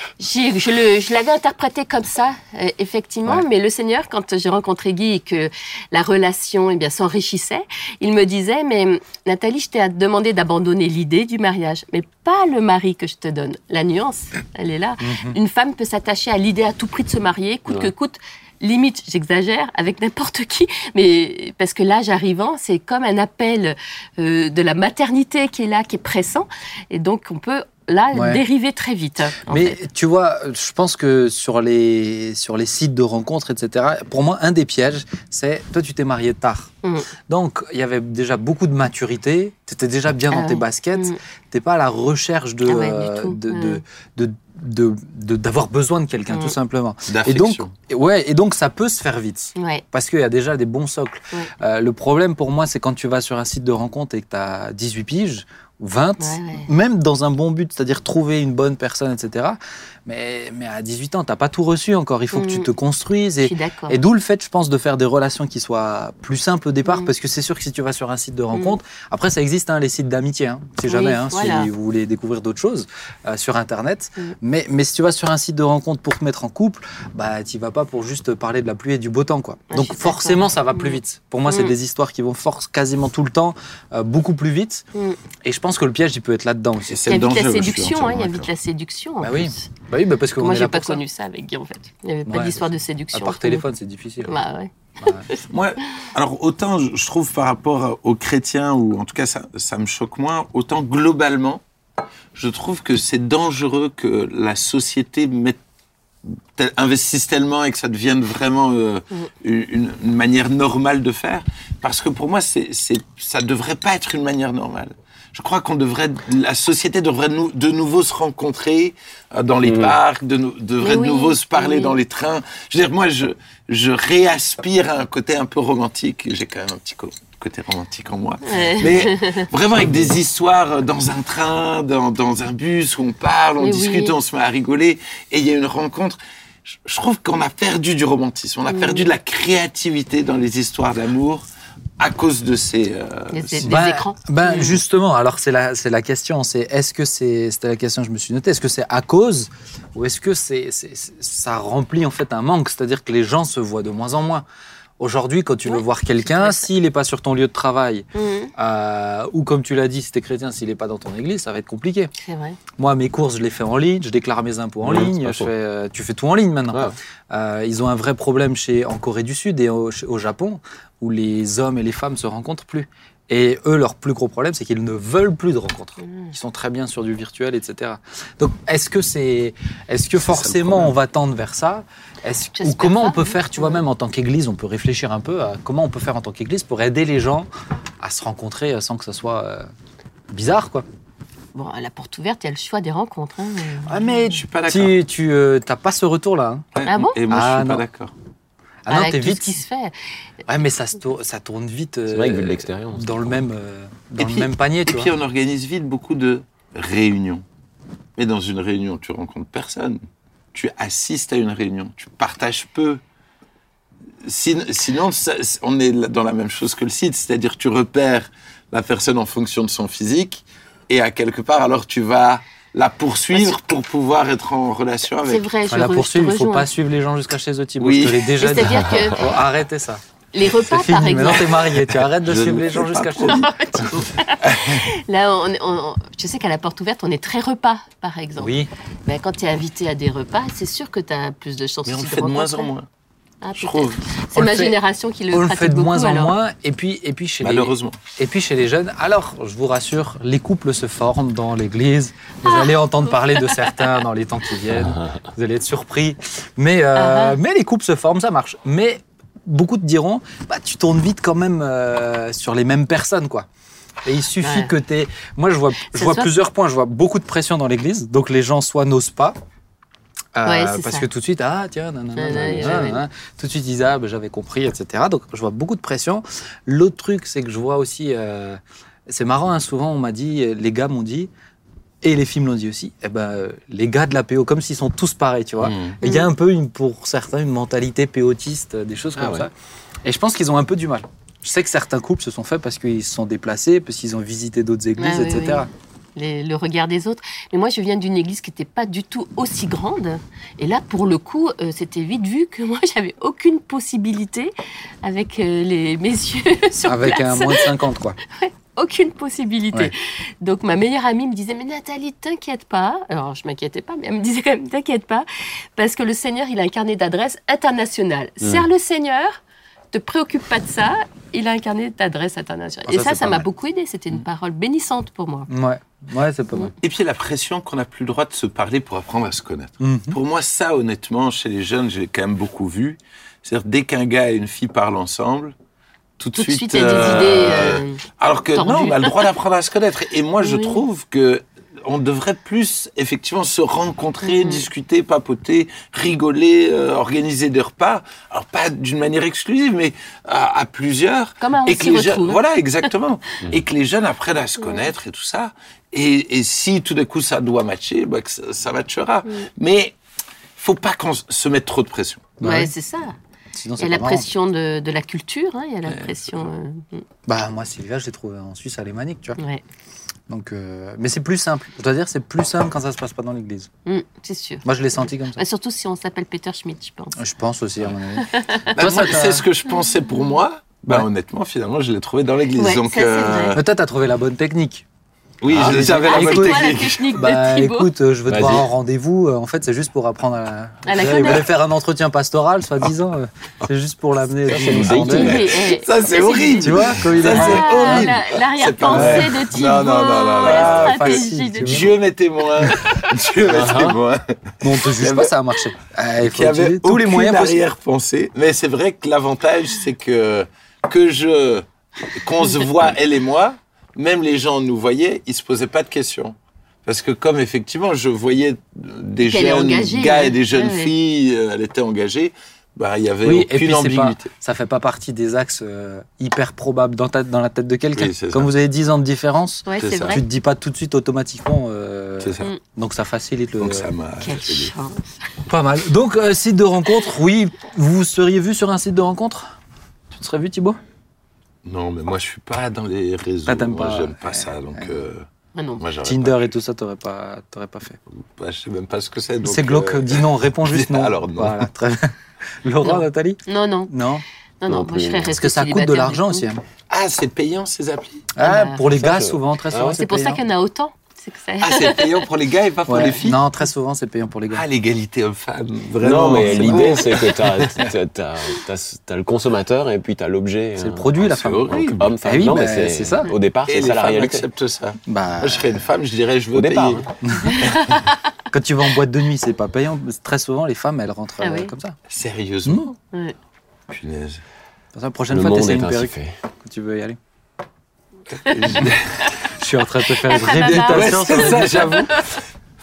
Je l'avais interprété comme ça, euh, effectivement, Ouais. mais le Seigneur, quand j'ai rencontré Guy et que la relation eh bien, s'enrichissait, il me disait, mais Nathalie, je t'ai demandé d'abandonner l'idée du mariage, mais pas le mari que je te donne. La nuance, elle est là. Mhm. Une femme peut s'attacher à l'idée à tout prix de se marier, coûte que coûte. Limite, j'exagère, avec n'importe qui, mais parce que l'âge arrivant, c'est comme un appel euh, de la maternité qui est là, qui est pressant, et donc on peut là Ouais. dériver très vite. Mais fait. tu vois, je pense que sur les, sur les sites de rencontres, etc., pour moi, un des pièges, c'est toi, tu t'es marié tard. Mm. Donc, il y avait déjà beaucoup de maturité, tu étais déjà bien Ah dans tes ouais. baskets, Mm. t'es pas à la recherche de, Ah ouais, du euh, tout. de, Mm. de, de, de- de- d'avoir besoin de quelqu'un, Mm. tout simplement. Et donc, ouais, et donc, ça peut se faire vite. Ouais. Parce qu'il y a déjà des bons socles. Ouais. Euh, le problème pour moi, c'est quand tu vas sur un site de rencontre et que tu as 18 piges 20, Ouais, ouais. même dans un bon but, c'est-à-dire trouver une bonne personne, etc. Mais, mais à 18 ans, tu pas tout reçu encore. Il faut que tu Mm. te construises. Je Et, suis d'accord. et d'où le fait, je pense, de faire des relations qui soient plus simples au départ, Mm. parce que c'est sûr que si tu vas sur un site de rencontre, après ça existe, hein, les sites d'amitié, hein, si Oui, jamais, hein, voilà. si vous voulez découvrir d'autres choses euh, sur Internet. Mm. Mais, mais si tu vas sur un site de rencontre pour te mettre en couple, bah tu vas pas pour juste parler de la pluie et du beau temps, quoi. Donc forcément, ça va plus Mm. vite. Pour moi, c'est Mm. des histoires qui vont force quasiment tout le temps, euh, beaucoup plus vite. Mm. Et je pense que le piège, il peut être là-dedans aussi. Il y a vite la séduction, hein, il y a vite la séduction. en Bah oui. Bah oui, bah parce que Moi, j'ai pas ça. connu ça avec Guy, en fait. Il n'y avait pas Ouais, d'histoire de À séduction. part téléphone, c'est difficile. Bah ouais. Ouais. Moi, alors autant je trouve par rapport aux chrétiens, ou en tout cas ça, ça me choque moins, autant globalement, je trouve que c'est dangereux que la société mette, tel- investisse tellement et que ça devienne vraiment euh, une, une manière normale de faire. Parce que pour moi, c'est, c'est, ça devrait pas être une manière normale. Je crois qu'on devrait, la société devrait nou- de nouveau se rencontrer euh, dans les Mhm. parcs, de devrait de nouveau se parler oui. dans les trains. Je veux dire, moi, je, je réaspire à un côté un peu romantique. J'ai quand même un petit côté romantique en moi. Ouais. Mais vraiment avec des histoires dans un train, dans, dans un bus où on parle, on Mais discute, oui. on se met à rigoler et il y a une rencontre. Je- Je trouve qu'on a perdu du romantisme, on a Mm. perdu de la créativité dans les histoires d'amour à cause de ces. euh, Des- des- Ben- écrans. Ben justement, alors c'est la c'est la question, c'est est-ce que c'est c'était la question que je me suis notée, est-ce que c'est à cause ou est-ce que c'est c'est- c'est- ça remplit en fait un manque, c'est-à-dire que les gens se voient de moins en moins. Aujourd'hui, quand tu veux Ouais, voir quelqu'un, s'il n'est pas sur ton lieu de travail, Mhm, euh, ou comme tu l'as dit, si tu es chrétien, s'il n'est pas dans ton église, ça va être compliqué. C'est vrai. Moi, mes courses, je les fais en ligne, je déclare mes impôts en Ouais, ligne, je fais, euh, tu fais tout en ligne maintenant. Ouais. Euh, ils ont un vrai problème chez, en Corée du Sud et au, au Japon, où les hommes et les femmes se rencontrent plus. Et eux, leur plus gros problème, c'est qu'ils ne veulent plus de rencontres. Mhm. Ils sont très bien sur du virtuel, etc. Donc, est-ce que c'est, est-ce que forcément on va tendre vers ça? Est-ce, Ou comment pas, on peut faire, tu vois, même en tant qu'Église, on peut réfléchir un peu à comment on peut faire en tant qu'Église pour aider les gens à se rencontrer euh, sans que ça soit euh, bizarre, quoi. Bon, à la porte ouverte, il y a le choix des rencontres. hein. Ah, mais Je suis pas d'accord. tu, tu euh, t'as pas ce retour-là. hein. Ah bon Et moi, je Ah, suis non. pas d'accord. Ah non, t'es tout vite. ce qui se fait. Ouais, mais ça, se tourne, ça tourne vite. C'est vrai que vu de l'extérieur, Dans le même, euh, dans Et le même panier, tu Et puis, vois. on organise vite beaucoup de réunions. Mais dans une réunion, tu rencontres personne. Tu assistes à une réunion. Tu partages peu. Sin- Sinon, ça- on est dans la même chose que le site, c'est-à-dire tu repères la personne en fonction de son physique et à quelque part, alors tu vas la poursuivre pour pouvoir être en relation C'est avec. vrai, Enfin, je, la poursuivre, il faut rejoins. pas suivre les gens jusqu'à chez eux, Thibaut. Oui. Je te l'ai déjà dit. C'est-à-dire que- Faut arrêter ça. Les repas, par fini. Maintenant, exemple. t'es marié. Tu arrêtes de suivre ne les gens jusqu'à pas chez. Là, on, on- je sais qu'à la porte ouverte, on est très repas, par exemple. Oui. Ben, quand tu es invité à des repas, c'est sûr que tu as plus de chances Mais on le fait de moins en rencontrer. moins, Ah, je trouve, C'est ma fait- génération qui le On le pratique fait de beaucoup, moins en moins. Et puis, et puis chez les, malheureusement. et puis chez les jeunes. Alors, je vous rassure, les couples se forment dans l'église. Vous Ah. allez entendre parler de certains dans les temps qui viennent. Vous allez être surpris. Mais, euh, Ah ah. mais les couples se forment, ça marche. Mais beaucoup te diront, bah, tu tournes vite quand même euh, sur les mêmes personnes, quoi. Et il suffit Ouais. que tu Moi, je vois, je vois soit- plusieurs points. Je vois beaucoup de pression dans l'église. Donc, les gens soit n'osent pas. euh, Ouais, parce ça. que tout de suite, ah tiens, nanana, nanana, nanana. tout de suite ils disent ah ben, j'avais compris, etc. Donc je vois beaucoup de pression. L'autre truc, c'est que je vois aussi, euh, c'est marrant, hein, souvent on m'a dit, les gars m'ont dit, et les films l'ont dit aussi, eh ben, euh, les gars de la PO, comme s'ils sont tous pareils, tu vois. Mmh. Il y a un peu, une, pour certains, une mentalité péotiste, euh, des choses Ah comme ouais. ça. Et je pense qu'ils ont un peu du mal. Je sais que certains couples se sont faits parce qu'ils se sont déplacés, parce qu'ils ont visité d'autres églises, Ah oui, etc. les- le regard des autres. Mais moi, je viens d'une église qui n'était pas du tout aussi grande. Et là, pour le coup, euh, c'était vite vu que moi, j'avais aucune possibilité avec euh, les messieurs sur Avec place. un moins de 50, quoi. Aucune possibilité. Ouais. Donc, ma meilleure amie me disait, mais Nathalie, t'inquiète pas. Alors, je m'inquiétais pas, mais elle me disait quand même, t'inquiète pas. Parce que le Seigneur, il a un carnet d'adresses international. Mmh. Sers le Seigneur, te préoccupe pas de ça. Il a un carnet d'adresses international. Ah, Et ça, ça, m'a beaucoup aidé. C'était une parole bénissante pour moi. Ouais, ouais c'est pas mal. Et puis la pression qu'on n'a plus le droit de se parler pour apprendre à se connaître. Mhm. Pour moi, ça, honnêtement, chez les jeunes, j'ai quand même beaucoup vu. C'est-à-dire, dès qu'un gars et une fille parlent ensemble, tout de Tout suite. suite, il y a des euh, idées. euh, Alors que tordues. non, on a le droit d'apprendre à se connaître. Et moi, je Oui. trouve que on devrait plus, effectivement, se rencontrer, Mhm. discuter, papoter, rigoler, euh, organiser des repas. Alors, pas d'une manière exclusive, mais à, à plusieurs. Comme un et que les jeunes, retrouve. voilà, exactement. et que les jeunes apprennent à se connaître et tout ça. Et, et si tout d'un coup ça doit matcher, bah, que ça, ça matchera. Mais faut pas qu'on se mette trop de pression. Bah ouais, ouais. c'est ça. Sinon, Il y c'est a la marrant. pression de, de la culture, hein, il y a la pression. euh, Bah, moi, Sylvia, je l'ai trouvée en Suisse alémanique, tu vois. ouais, Donc, euh, mais c'est plus simple. Je dois dire, c'est plus simple quand ça se passe pas dans l'église. Mm, c'est sûr. Moi, je l'ai senti comme ça. Bah, surtout si on s'appelle Peter Schmidt, je pense. Je pense aussi, à mon avis. Bah, c'est ce que je pensais pour moi. Bah, Ouais. honnêtement, finalement, je l'ai trouvé dans l'église. Ouais, Donc, ça, vrai. Mais toi, t'as trouvé la bonne technique. Oui, Ah, je- c'est- la bonne écoute, quoi la technique. Bah, écoute, euh, je veux te voir en rendez-vous. euh, En fait, c'est juste pour apprendre à la. À la il connaître. voulait faire un entretien pastoral, soi-disant. euh, C'est juste pour l'amener. Ça, c'est horrible. Tu vois, comme il c'est Ah, L'arrière-pensée de Thibaut, Non, non, non, non, non. la Ah, stratégie facile, de. Dieu m'est témoin. Dieu m'est Ah. témoin. Bon, on te juge pas, ça a marché. Il faut avait tous les moyens arrière-pensée. Mais c'est vrai que l'avantage, c'est que que je qu'on se voit elle et moi, même les gens nous voyaient, ils se posaient pas de questions. Parce que comme effectivement, je voyais des jeunes engagée, gars ouais. et des jeunes Ouais, ouais. filles, euh, elle était engagée, bah il y avait Oui, et aucune puis c'est pas, ambiguïté. ça fait pas partie des axes euh, hyper probables dans, ta- dans la tête de quelqu'un. Oui, ça. vous avez 10 ans de différence, Ouais, vrai. tu te dis pas tout de suite automatiquement. euh, C'est ça. Mm. Donc ça facilite le. Donc ça m'a. Quelle fait des- chance. Pas mal. Donc euh, site de rencontre, oui. Vous seriez vu sur un site de rencontre? Tu te serais vu Thibaut? Non, mais moi, je suis pas dans les réseaux. Ah, t'aimes pas, J'aime pas ouais. ça, donc euh, Ah non. moi, j'aurais Tinder et tout ça, t'aurais pas, t'aurais pas fait. Pas, je sais même pas ce que c'est. donc, C'est glauque, euh, dis non, réponds juste non. Alors, non. Voilà, très bien. Laurent, Non. Nathalie Non, non, Non. non, Non non, moi je serais Parce que ça coûte de l'argent aussi. hein. Ah, c'est payant ces applis? Ah, Ah bah, pour les gars, souvent, très Ah souvent. C'est pour ça qu'il y en a autant. C'est que ça... Ah, c'est payant pour les gars et pas pour Ouais. les filles Non, très souvent, c'est payant pour les gars. Ah, l'égalité homme-femme, vraiment. Non, mais l'idée, c'est que tu as, le consommateur et puis tu as l'objet. C'est le euh, produit, la c'est femme. horrible. Homme, femme. Eh oui, non, bah, mais c'est c'est ça. Au départ, Et c'est ça la réalité. acceptent ça. Bah, Moi, je serais une femme, je dirais, je veux Au départ. payer. hein. quand tu vas en boîte de nuit, c'est pas payant. Très souvent, les femmes, elles rentrent Ah euh, oui. comme ça. Sérieusement Ouais. Punaise. La prochaine Le fois, t'essaies une perruque quand tu veux y aller. Je suis en train de te faire une réputation Ouais, c'est ça, j'avoue.